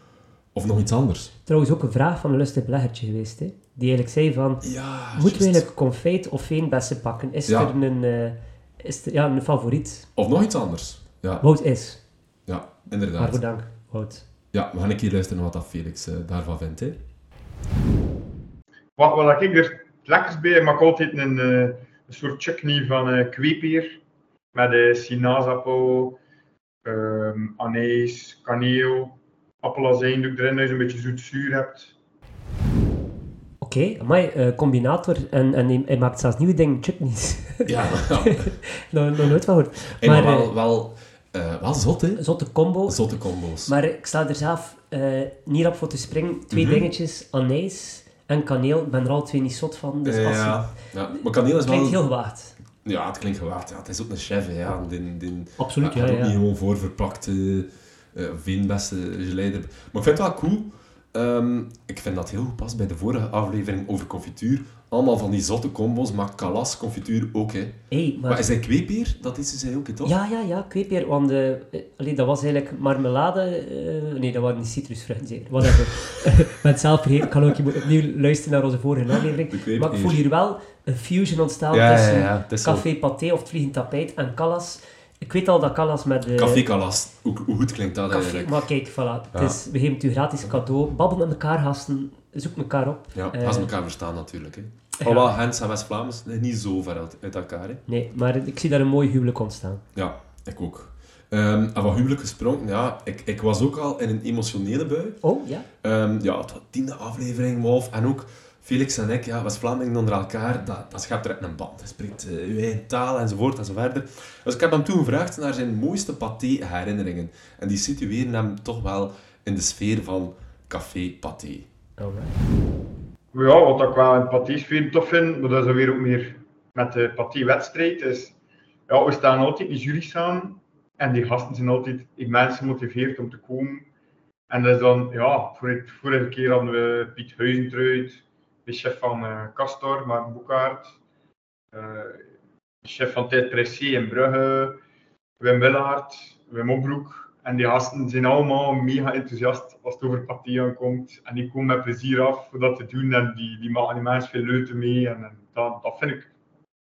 of nog iets anders? Trouwens ook een vraag van een lustig beleggertje geweest, hè? die eigenlijk zei van, Ja, moeten we juist. eigenlijk confijt of veenbessen pakken? Is Ja. er een, eh, is er, ja, een favoriet? Of nog iets anders. Ja, Wout is. ja Waarvoor inderdaad. dank, Wout. Ja, we gaan een keer luisteren wat dat Felix eh, daarvan vindt. Hè. Wat, wat ik er het lekkerst bij maak altijd een, eh, een soort chutney van eh kweepier. Met eh sinaasappel, ehm anees, kaneel, appelazijn doe ik erin, dat je een beetje zoet-zuur hebt. Oké, amai, eh, combinator. En, en hij, hij maakt zelfs nieuwe dingen, chutneys. Ja, Nog nog nooit van gehoord. En maar, Maar wel, wel, eh, wel zot, hè? eh, zotte combo. Zotte combo's. Maar ik sta er zelf eh, niet op voor te springen. Twee Mhm. dingetjes, anijs en kaneel. Ik ben er al twee niet zot van, dus als je- ja, ja, maar kaneel is wel... Klinkt heel gewaagd. Ja, het klinkt gewaagd. Ja, het is ook een chef, hè, ja. Die, die, Absoluut, ja, ja. ook niet ja. gewoon voorverpakte eh veenbessen geleider. Maar ik vind het wel cool. Ehm, ik vind dat heel goed past bij de vorige aflevering over confituur. Allemaal van die zotte combos, maar kalas confituur ook, hè. Hey, maar... Maar is hij kweepier? Dat is dus hij ook, hè, toch? Ja, ja, ja, kweepeer, want de, allee, dat was eigenlijk marmelade... eh, nee, dat waren niet citrusvruchten, zeker. Whatever. Ik ben het zelf vergeten. Ik kan ook je moet opnieuw luisteren naar onze vorige aflevering. De kweepeer. Maar ik voel hier wel een fusion ontstaan Ja, ja, tussen ja, het is zo. café paté of het vliegend tapijt en kalas. Ik weet al dat kalas met... eh, Café kalas. Hoe, hoe goed klinkt dat Café- eigenlijk? maar kijk, voilà. Ja. Het is, we geven het u gratis cadeau. Babbel met elkaar, gasten. Zoek elkaar op. Ja, Eh, als ze elkaar verstaan natuurlijk, hè. Alhoewel, Gens en West-Vlaams, nee, niet zo ver uit, uit elkaar, hè. Nee, maar ik zie daar een mooi huwelijk ontstaan. Ja, ik ook. Ehm, en van huwelijk gesproken, ja, ik, ik was ook al in een emotionele bui. Oh, ja? Ehm, ja, het was tiende aflevering, Wolf. En ook Felix en ik, ja, was Vlamingen onder elkaar, dat, dat schept direct een band. Hij spreekt eh, uw eigen taal enzovoort enzoverder. Dus ik heb hem toen gevraagd naar zijn mooiste paté-herinneringen. En die situeren hem toch wel in de sfeer van café paté. Alright. Ja, wat ik wel in paté-sfeer tof vind, maar dat is dan weer ook meer met de paté-wedstrijd, is ja, we staan altijd in jury samen en die gasten zijn altijd immens gemotiveerd om te komen. En dat is dan, ja, vorige, vorige keer hadden we Piet Huizentruid, de chef van eh Castor, Maarten Boekhaert, eh, de chef van Tijd Pressé in Brugge, Wim Willaert, Wim Opbroek. En die gasten zijn allemaal mega enthousiast als het over paté aankomt. En die komen met plezier af om dat te doen en die, die maken immens veel leuten mee. En, en dat, dat vind ik